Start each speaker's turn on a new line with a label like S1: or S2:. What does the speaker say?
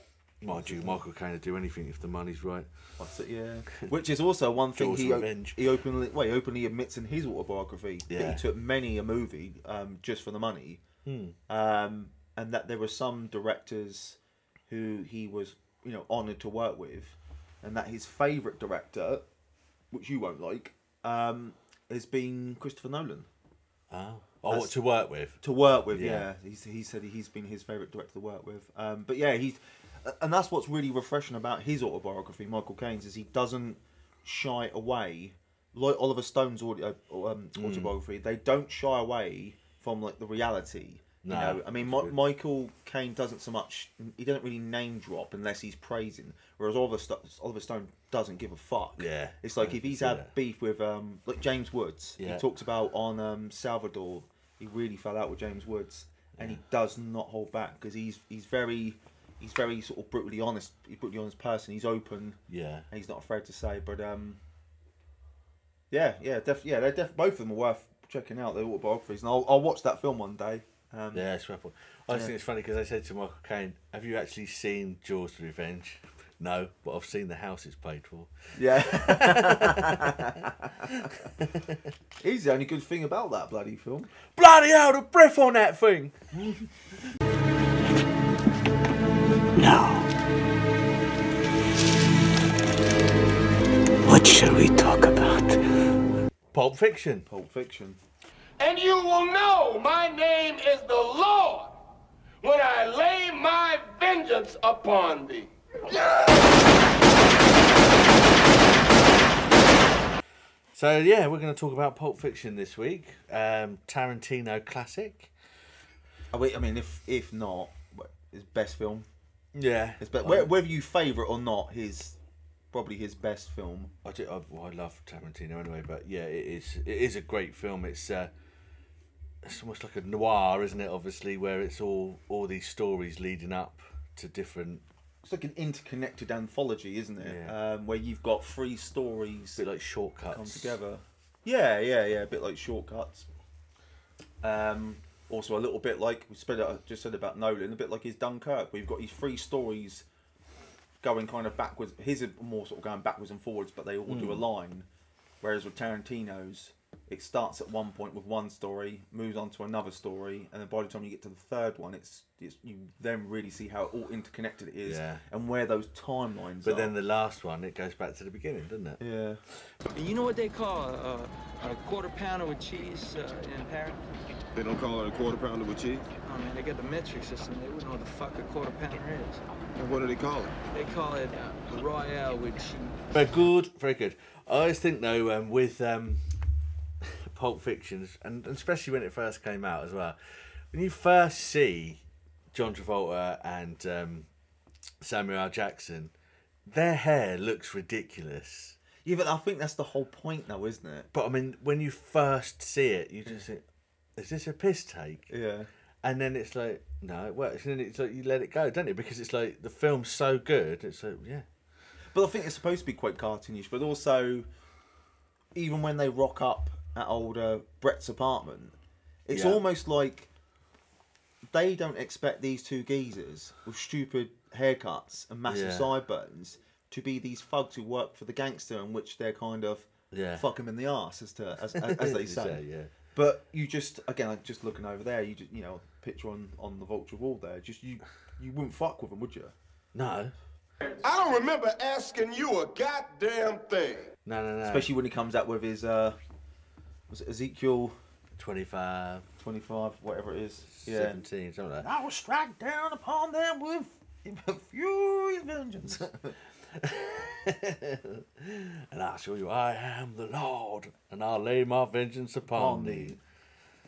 S1: mind you, Michael Caine to do anything if the money's right.
S2: What's it, yeah. Which is also one thing
S1: Jaws
S2: he, o-
S1: Revenge.
S2: he openly well, he openly admits in his autobiography that
S1: Yeah. Hmm.
S2: he took many a movie um, just for the money, um, and that there were some directors who he was you know honoured to work with, and that his favourite director, which you won't like, um, has been Christopher Nolan
S1: Oh, oh what to work with?
S2: to work with. Yeah,
S1: Yeah.
S2: He's, he said he's been his favorite director to work with. Um, but yeah, he's and that's what's really refreshing about his autobiography, Michael Caine's, is he doesn't shy away like Oliver Stone's audio, um,
S1: Mm.
S2: autobiography. They don't shy away from like the reality.
S1: No,
S2: you know, I mean, Mi- Michael Caine doesn't so much. He doesn't really name drop unless he's praising. Whereas Oliver, Sto- Oliver Stone doesn't give a fuck.
S1: Yeah,
S2: it's like
S1: I
S2: if he's
S1: can see
S2: had
S1: that.
S2: beef with um, like James Woods,
S1: Yeah.
S2: he talks about on um, Salvador. He really fell out with James Woods, and he does not hold back because he's he's very he's very sort of brutally honest. He's a brutally honest person. He's open.
S1: Yeah,
S2: and he's not afraid to say. But um, yeah, yeah, def- yeah. They're def- both of them are worth checking out. Their autobiographies, and I'll, I'll watch that film one day. Um,
S1: yeah, it's rough. I just think it's funny because I said to Michael Caine, "Have you actually seen Jaws: Revenge?" No, but I've seen the house it's paid for.
S2: yeah. he's the only good thing about that bloody film.
S1: Bloody hell, the breath on that thing!
S3: Now, what shall we talk about?
S1: Pulp Fiction.
S2: Pulp Fiction.
S4: And you will know my name is the Lord when I lay my vengeance upon thee.
S1: So yeah, we're going to talk about Pulp Fiction this week. Um, Tarantino classic.
S2: I mean, I mean, if if not, his best film.
S1: Yeah,
S2: His best, whe- whether you favourite or not, his probably his best film.
S1: I, do, I, well, I love Tarantino anyway, but yeah, it is it is a great film. It's uh, it's almost like a noir, isn't it? Obviously, where it's all all these stories leading up to different,
S2: It's like an interconnected anthology, isn't it?
S1: Yeah.
S2: Um, where you've got three stories
S1: a bit like
S2: come
S1: shortcuts
S2: together. Yeah, yeah, yeah. A bit like shortcuts. Um, also a little bit like we said, I just said about Nolan, a bit like his Dunkirk. We've got these three stories going kind of Hmm. backwards. His are more sort of going backwards and forwards, but they all do a line. Whereas with Tarantino's, it starts at one point with one story, moves on to another story, and then by the time you get to the third one, it's, it's you then really see how all interconnected it is
S1: Yeah.
S2: and where those timelines
S1: But
S2: are.
S1: then the last one, it goes back to the beginning, doesn't it?
S2: yeah,
S5: You know what they call a, a quarter pounder with cheese uh, in Paris?
S6: They don't call it a quarter pounder with cheese.
S5: Oh man, they got the metric system. They wouldn't know what the fuck a quarter pounder is.
S6: And what do they call it?
S5: They call it uh, Royale with cheese.
S1: Very good, very good. I always think though, um, with um, Pulp Fictions, and and especially when it first came out as well, when you first see John Travolta and um, Samuel L. Jackson, their hair looks ridiculous.
S2: yeah. But I think that's the whole point, though, isn't it?
S1: But I mean, when you first see it, you just think, "Is this a piss take?"
S2: Yeah.
S1: And then it's like, no, it works. And then it's like you let it go, don't you? Because it's like the film's so good. It's like, yeah,
S2: But I think it's supposed to be quite cartoonish, but also, even when they rock up at old uh, Brett's apartment, it's
S1: Yeah.
S2: almost like they don't expect these two geezers with stupid haircuts and massive
S1: Yeah.
S2: sideburns to be these thugs who work for the gangster, in which they're kind of
S1: Yeah.
S2: fuck them in the ass, as to as, as, as they
S1: You
S2: say.
S1: say, yeah.
S2: But you just again, like, just looking over there, you just, you know picture on on the vulture wall there. Just you you wouldn't fuck with them, would you?
S1: no,
S4: I don't remember asking you a goddamn thing.
S1: no, no, no.
S2: especially when he comes out with his uh, was it Ezekiel
S1: 25,
S2: twenty five, whatever it is. Yeah,
S1: 17, something like that.
S2: I will strike down upon them with furious vengeance.
S1: And I'll show you I am the Lord, and I'll lay my vengeance upon
S2: Upon
S1: thee.
S2: thee.